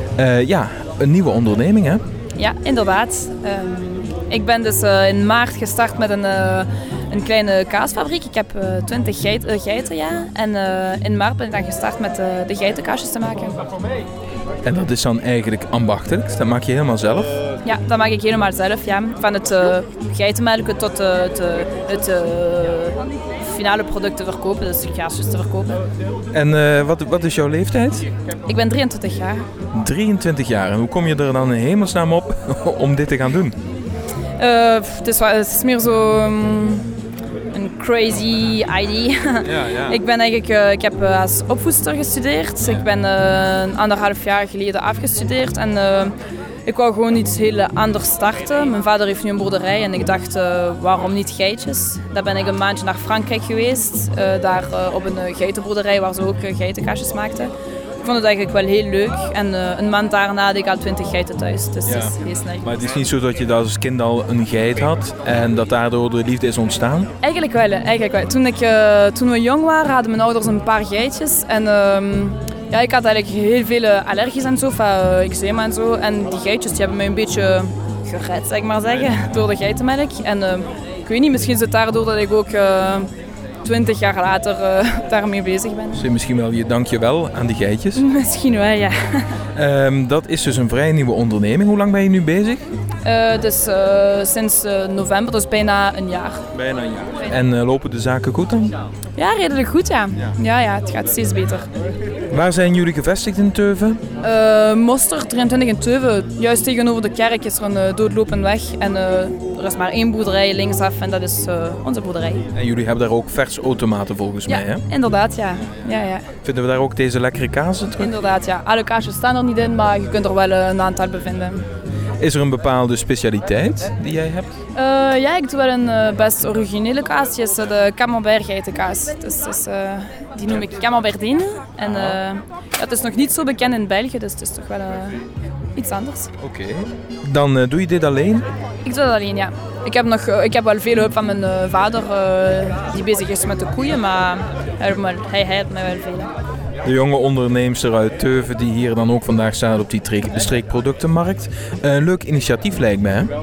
Eh, ja, een nieuwe onderneming hè? Ja, inderdaad. Ehm, ik ben dus eh, in maart gestart met een, eh, een kleine kaasfabriek. Ik heb eh 20 geit, eh, geiten, ja. En eh, in maart ben ik dan gestart met eh, de geitenkaasjes te maken. En dat is dan eigenlijk ambachtelijk. Dat maak je helemaal zelf. Ja, dat maak ik helemaal zelf, ja. Van het eh geitenmelken tot eh, het, eh, het eh, finale product te verkopen, dus de kaasjes te verkopen. En eh, wat, wat is jouw leeftijd? Ik ben 23 jaar. 23 jaar. En hoe kom je er dan in hemelsnaam op om dit te gaan doen? Eh, pff, het, is, wel- het is meer zo mm, een crazy idee. Ja, ja. Ik ben eigenlijk, eh, ik heb eh, als opvoedster gestudeerd. Ik ben eh, een anderhalf jaar geleden afgestudeerd en eh, ik wou gewoon iets heel anders starten. Mijn vader heeft nu een boerderij en ik dacht, eh, waarom niet geitjes? Daar ben ik een maandje naar Frankrijk geweest, eh, daar eh, op een eh, geitenboerderij waar ze ook eh, geitenkaasjes maakten. Ik vond het eigenlijk wel heel leuk en eh, een maand daarna had ik al twintig geiten thuis, dus Ja. dat is heel snel. Maar het is niet zo dat je daar als kind al een geit had en dat daardoor de liefde is ontstaan. Eigenlijk wel, hè. eigenlijk wel. Toen, ik, eh, toen we jong waren hadden mijn ouders een paar geitjes. En ehm, ja, ik had eigenlijk heel veel eh, allergies en zo, van eh, eczema en zo. En die geitjes die hebben mij een beetje gered, zeg maar zeggen, door de geitenmelk. En ehm, ik weet niet, misschien is het daardoor dat ik ook eh, twintig jaar later eh, daarmee bezig ben. Dus misschien wel je dankjewel aan die geitjes. Mm. Misschien wel, ja. Ehm, dat is dus een vrij nieuwe onderneming. Hoe lang ben je nu bezig? Eh, dus eh, sinds eh, november, dus bijna een jaar. Bijna een jaar. En eh, lopen de zaken goed dan? Ja, redelijk goed, ja. Ja, ja, het gaat steeds beter. Waar zijn jullie gevestigd in Teuven? Eh Moster 23 in Teuven. Juist tegenover de kerk is er een eh, doodlopende weg. En eh, er is maar één boerderij linksaf en dat is eh, onze boerderij. En jullie hebben daar ook vers automaten volgens Ja, mij. Hè? inderdaad, ja. ja, ja. Vinden we daar ook deze lekkere kazen terug? Inderdaad, ja. Alle kaasjes staan er niet in, maar je kunt er wel eh, een aantal bevinden. Is er een bepaalde specialiteit die jij hebt? Eh, ja, ik doe wel een eh, best originele kaas. Die is eh, de camembert geitenkaas. Dus, dat is, eh, die noem ik camembertine. En eh, ja, het is nog niet zo bekend in België, dus het is toch wel eh, iets anders. Oké. Dan eh, doe je dit alleen? Ik doe dat alleen, ja. Ik heb, nog, eh, ik heb wel veel hulp van mijn eh, vader, eh, die bezig is met de koeien, maar hij, maar hij helpt mij wel veel. De jonge onderneemster uit Teuven die hier dan ook vandaag staat op die trek- streekproductenmarkt. Een leuk initiatief lijkt mij. Hè?